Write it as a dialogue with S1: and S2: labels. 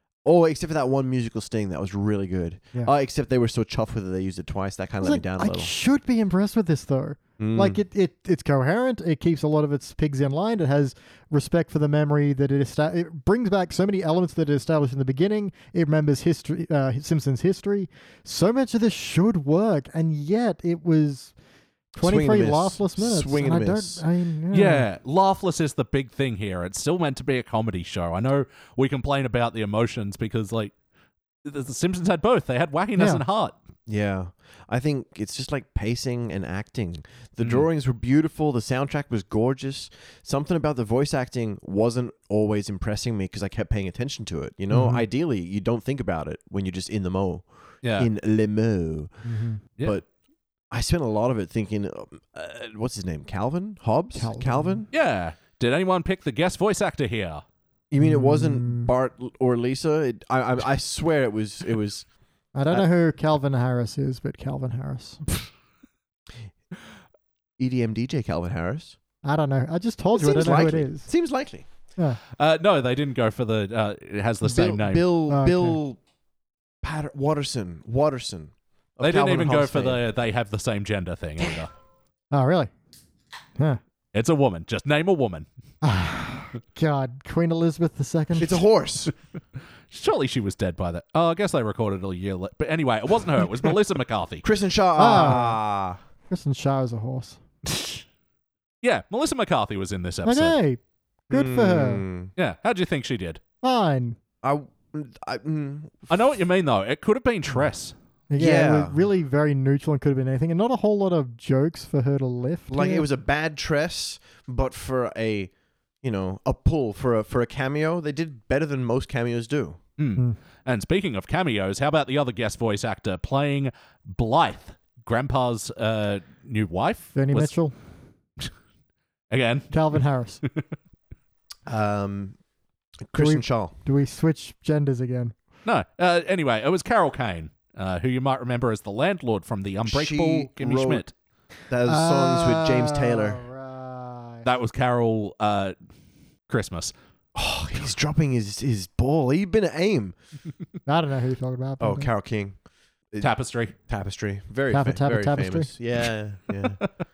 S1: Oh, except for that one musical sting that was really good.
S2: Yeah.
S1: Uh, except they were so chuffed with it they used it twice. That kind
S2: I
S1: of
S2: was
S1: let
S2: like,
S1: me down a
S2: I
S1: little. Mm.
S2: should be impressed with this though. Like it, it, it's coherent. It keeps a lot of its pigs in line. It has respect for the memory that it esta- it brings back so many elements that it established in the beginning. It remembers history, uh, Simpsons history. So much of this should work, and yet it was
S1: Swing and a
S2: twenty-three
S1: miss.
S2: laughless minutes.
S1: Swing and
S2: I
S1: a
S2: don't.
S1: miss.
S2: I know.
S3: yeah, laughless is the big thing here. It's still meant to be a comedy show. I know we complain about the emotions because, like, the the Simpsons had both. They had wackiness
S2: Yeah.
S3: and heart.
S1: Yeah. I think it's just like pacing and acting. The
S3: Mm.
S1: drawings were beautiful, the soundtrack was gorgeous. Something about the voice acting wasn't always impressing me because I kept paying attention to it. You know,
S2: Mhm.
S1: ideally, you don't think about it when you're just in the mo,
S3: Yeah,
S1: in le mo.
S2: Mhm.
S3: Yeah.
S1: But I spent a lot of it thinking, um, uh, what's his name? Calvin? Hobbs?
S2: Calvin.
S1: Calvin?
S3: yeah. Did anyone pick the guest voice actor here?
S1: You mean it
S2: Mm.
S1: wasn't Bart l- or Lisa? It, I, I I swear it was it was
S2: I don't know who Calvin Harris is, but Calvin Harris.
S1: EDM DJ Calvin Harris.
S2: I don't know. I just told you. I don't
S1: Seems
S2: know
S1: likely.
S2: who it is.
S1: Seems likely.
S2: Yeah.
S3: Uh, no, they didn't go for the. Uh, it has the same
S1: Bill,
S3: name.
S1: Bill
S2: Oh, okay.
S1: Bill Patter- Watterson Watterson. of
S3: they didn't
S1: Calvin
S3: even
S1: and
S3: go
S1: Hobbes
S3: for
S1: fame.
S3: the. They have the same gender thing either.
S2: Oh, really? Huh.
S3: It's a woman. Just name a woman.
S2: God, Queen Elizabeth II.
S1: It's a horse.
S3: Surely she was dead by that. Oh, I guess they recorded it a year later. But anyway, it wasn't her. It was Melissa McCarthy.
S1: Chris and Shaw.
S2: Ah.
S1: Ah.
S2: Kristen Shaw is a horse.
S3: Yeah, Melissa McCarthy was in this
S2: Like,
S3: episode.
S2: hey, good for her.
S1: Mm.
S3: Yeah, how do you think she did?
S2: Fine.
S1: I, I, mm,
S3: I know what you mean, though. It could have been Tress.
S2: Yeah, It
S1: Yeah.
S2: was really very neutral and could have been anything, and not a whole lot of jokes for her to lift.
S1: like
S2: here.
S1: it was a bad tress, but for a, you know, a pull for a for a cameo, they did better than most cameos do.
S3: Hmm. And speaking of cameos, how about the other guest voice actor playing Blythe, Grandpa's uh, new wife?
S2: Bernie
S3: Was-
S2: Mitchell,
S3: Again.
S2: Calvin Harris.
S1: Um, Chris and Shaw.
S2: Do we switch genders again?
S3: No. Uh, anyway, it was Carol Kane, uh, who you might remember as the landlord from The Unbreakable
S1: She
S3: Kimmy
S1: wrote-
S3: Schmidt.
S1: Those Ah. songs with James Taylor.
S2: Right.
S3: That was Carol uh, Christmas.
S1: Oh, he's dropping his, his ball. He'd been at aim.
S2: I don't know who you're talking about.
S1: Oh,
S2: but-
S1: Carol King. It-
S3: Tapestry.
S1: Tapestry. Very,
S2: Tapa-
S1: fa-
S2: tapa-
S1: very
S2: tapestry?
S1: famous. Yeah, yeah.